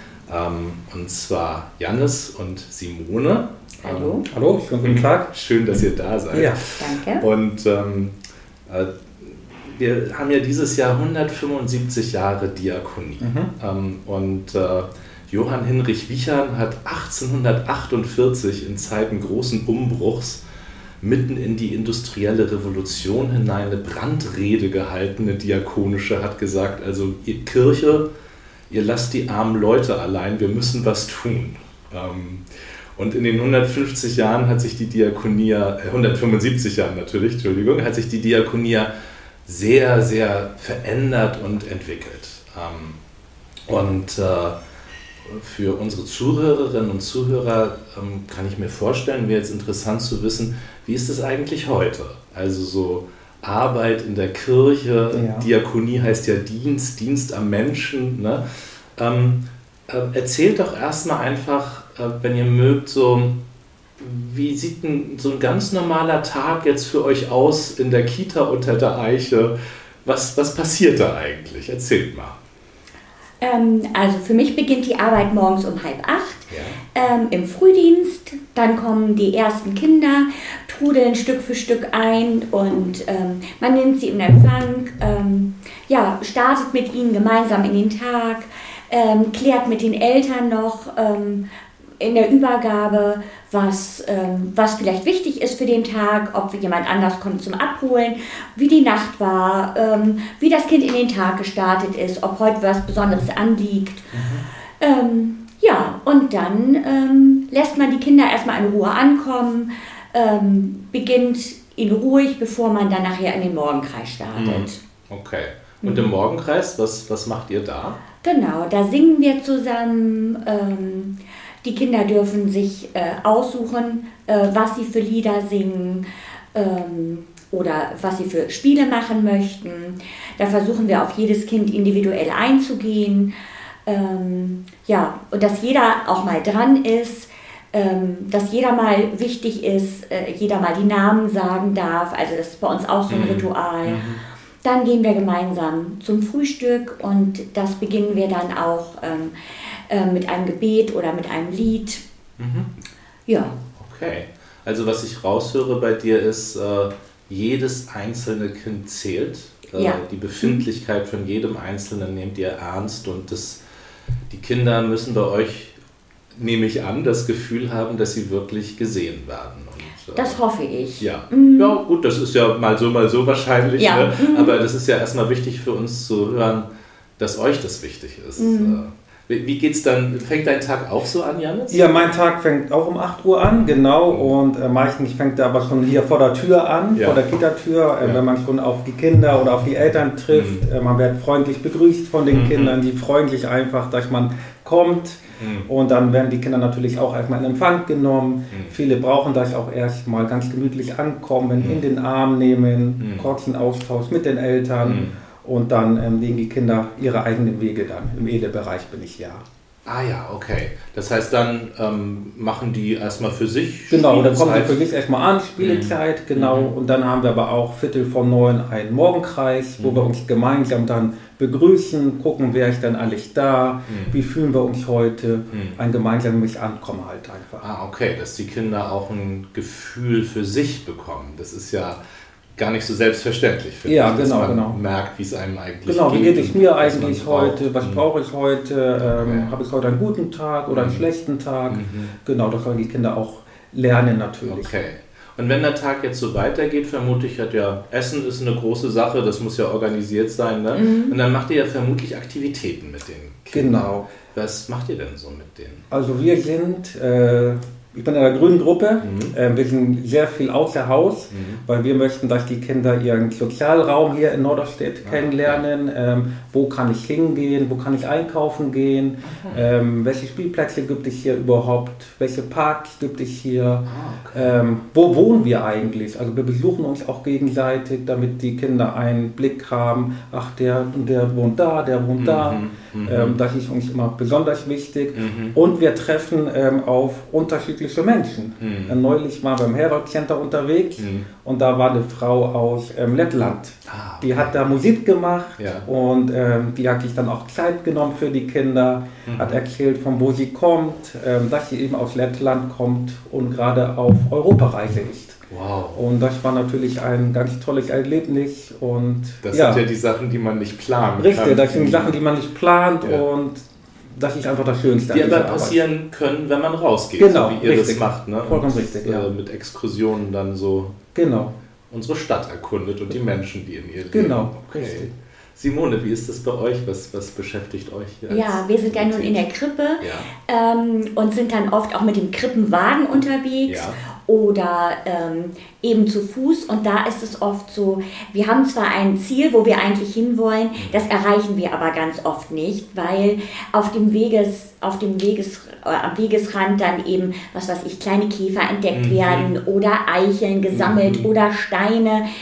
Ähm, und zwar Jannis und Simone. Hallo. Ähm, Hallo, schönen guten Tag. Schön, dass ihr da seid. Ja. Danke. Und ähm, äh, wir haben ja dieses Jahr 175 Jahre Diakonie. Ähm, und äh, Johann Hinrich Wichern hat 1848 in Zeiten großen Umbruchs mitten in die industrielle Revolution hinein eine Brandrede gehalten, eine diakonische, hat gesagt, also ihr Kirche, ihr lasst die armen Leute allein, wir müssen was tun. Ähm, und in den 150 Jahren hat sich die Diakonie, äh, 175 Jahren natürlich, Entschuldigung, hat sich die Diakonie sehr, sehr verändert und entwickelt. Ähm, und äh, für unsere Zuhörerinnen und Zuhörer ähm, kann ich mir vorstellen, wäre jetzt interessant zu wissen, wie ist es eigentlich heute? Also so Arbeit in der Kirche, Ja. Diakonie heißt ja Dienst, Dienst am Menschen. Ne? Ähm, äh, erzählt doch erstmal einfach, äh, wenn ihr mögt, so wie sieht denn so ein ganz normaler Tag jetzt für euch aus in der Kita unter der Eiche? Was, was passiert da eigentlich? Erzählt mal. Ähm, also für mich beginnt die Arbeit morgens um halb acht Ja. ähm, im Frühdienst. Dann kommen die ersten Kinder, trudeln Stück für Stück ein und ähm, man nimmt sie in Empfang, ähm, ja, startet mit ihnen gemeinsam in den Tag, ähm, klärt mit den Eltern noch ähm, in der Übergabe, was, ähm, was vielleicht wichtig ist für den Tag, ob jemand anders kommt zum Abholen, wie die Nacht war, ähm, wie das Kind in den Tag gestartet ist, ob heute was Besonderes anliegt. Ähm, ja, und dann ähm, lässt man die Kinder erstmal in Ruhe ankommen, ähm, beginnt ihn ruhig, bevor man dann nachher in den Morgenkreis startet. Okay. Und im Morgenkreis, was, was macht ihr da? Genau, da singen wir zusammen. Die Kinder dürfen sich äh, aussuchen, äh, was sie für Lieder singen ähm, oder was sie für Spiele machen möchten. Da versuchen wir auf jedes Kind individuell einzugehen. Ähm, ja, und dass jeder auch mal dran ist, ähm, dass jeder mal wichtig ist, äh, jeder mal die Namen sagen darf. Also das ist bei uns auch so ein Mhm. Ritual. Dann gehen wir gemeinsam zum Frühstück und das beginnen wir dann auch ähm, äh, mit einem Gebet oder mit einem Lied. Ja, Okay. Also was ich raushöre bei dir ist, äh, jedes einzelne Kind zählt. Äh, Ja. Die Befindlichkeit von jedem Einzelnen nehmt ihr ernst und das, die Kinder müssen bei euch, nehme ich an, das Gefühl haben, dass sie wirklich gesehen werden. Und, äh, das hoffe ich. Ja. ja, gut, das ist ja mal so, mal so wahrscheinlich. Ja. Ne? Aber das ist ja erstmal wichtig für uns zu hören, dass euch das wichtig ist. Mhm. Wie geht's dann? Fängt dein Tag auch so an, Janis? Ja, mein Tag fängt auch um 8 Uhr an, genau. Und äh, meistens fängt er aber schon hier vor der Tür an, Ja. vor der Kita-Tür, äh, Ja. wenn man schon auf die Kinder oder auf die Eltern trifft. Äh, man wird freundlich begrüßt von den Mhm. Kindern, die freuen sich einfach, dass man kommt. Mhm. Und dann werden die Kinder natürlich auch erstmal in Empfang genommen. Mhm. Viele brauchen das auch erstmal ganz gemütlich ankommen, in den Arm nehmen, Mhm. kurzen Austausch mit den Eltern. Mhm. Und dann ähm, legen die Kinder ihre eigenen Wege dann. Im Ehebereich bin ich ja. Ah ja, okay. Das heißt, dann ähm, machen die erstmal für sich. Genau, dann kommen sie Spielzeit. für sich erstmal an, Spielezeit, genau. Mhm. Und dann haben wir aber auch Viertel vor neun einen Morgenkreis, wo Mhm. wir uns gemeinsam dann begrüßen, gucken, wer ist denn alles da, Mhm. wie fühlen wir uns heute, Mhm. ein gemeinsames Ankommen halt einfach. Ah, okay, dass die Kinder auch ein Gefühl für sich bekommen. Das ist ja gar nicht so selbstverständlich, finde Ja, ich, dass genau, man genau. merkt, wie es einem eigentlich Genau, wie geht. geht es mir eigentlich heute, was Mhm. brauche ich heute, ähm, Okay. habe ich heute einen guten Tag oder einen Mhm. schlechten Tag. Mhm. Genau, das sollen die Kinder auch lernen natürlich. Okay. Und wenn der Tag jetzt so weitergeht, vermute ich, hat ja Essen ist eine große Sache, das muss ja organisiert sein. Ne? Mhm. Und dann macht ihr ja vermutlich Aktivitäten mit den Kindern. Genau. Was macht ihr denn so mit denen? Also wir sind, äh, ich bin in der grünen Gruppe. Mhm. Ähm, wir sind sehr viel außer Haus, mhm. weil wir möchten, dass die Kinder ihren Sozialraum hier in Norderstedt ja, kennenlernen. Ja. Ähm, wo kann ich hingehen? Wo kann ich einkaufen gehen? Okay. Ähm, welche Spielplätze gibt es hier überhaupt? Welche Parks gibt es hier? Ah, okay. Ähm, wo wohnen wir eigentlich? Also wir besuchen uns auch gegenseitig, damit die Kinder einen Blick haben. Ach, der, der wohnt da, der wohnt mhm. da. Mhm. Das ist uns immer besonders wichtig. Mhm. Und wir treffen auf unterschiedliche Menschen. Mhm. Neulich war beim Herald Center unterwegs mhm. und da war eine Frau aus ähm, Lettland. Ah, okay. Die hat da Musik gemacht ja. und ähm, die hat sich dann auch Zeit genommen für die Kinder, mhm. hat erzählt, von wo sie kommt, ähm, dass sie eben aus Lettland kommt und gerade auf Europareise ist. Wow. Und das war natürlich ein ganz tolles Erlebnis. Und, das ja. sind ja die Sachen, die man nicht plant. Richtig, das sind Sachen, die man nicht plant ja. und das ist einfach das Schönste. Die aber passieren können, wenn man rausgeht, genau, so wie ihr richtig. das macht. Ne? Vollkommen und, richtig, ja. Äh, mit Exkursionen dann so genau. unsere Stadt erkundet und die Menschen, die in ihr leben. Genau, okay. richtig. Simone, wie ist das bei euch? Was, was beschäftigt euch? Ja, wir sind ja nun in der Krippe ja. ähm, und sind dann oft auch mit dem Krippenwagen unterwegs. Ja oder ähm, eben zu Fuß. Und da ist es oft so, wir haben zwar ein Ziel, wo wir eigentlich hinwollen, das erreichen wir aber ganz oft nicht, weil auf dem Weges, auf dem Weges, äh, am Wegesrand dann eben, was weiß ich, kleine Käfer entdeckt mhm. werden oder Eicheln gesammelt mhm. oder Steine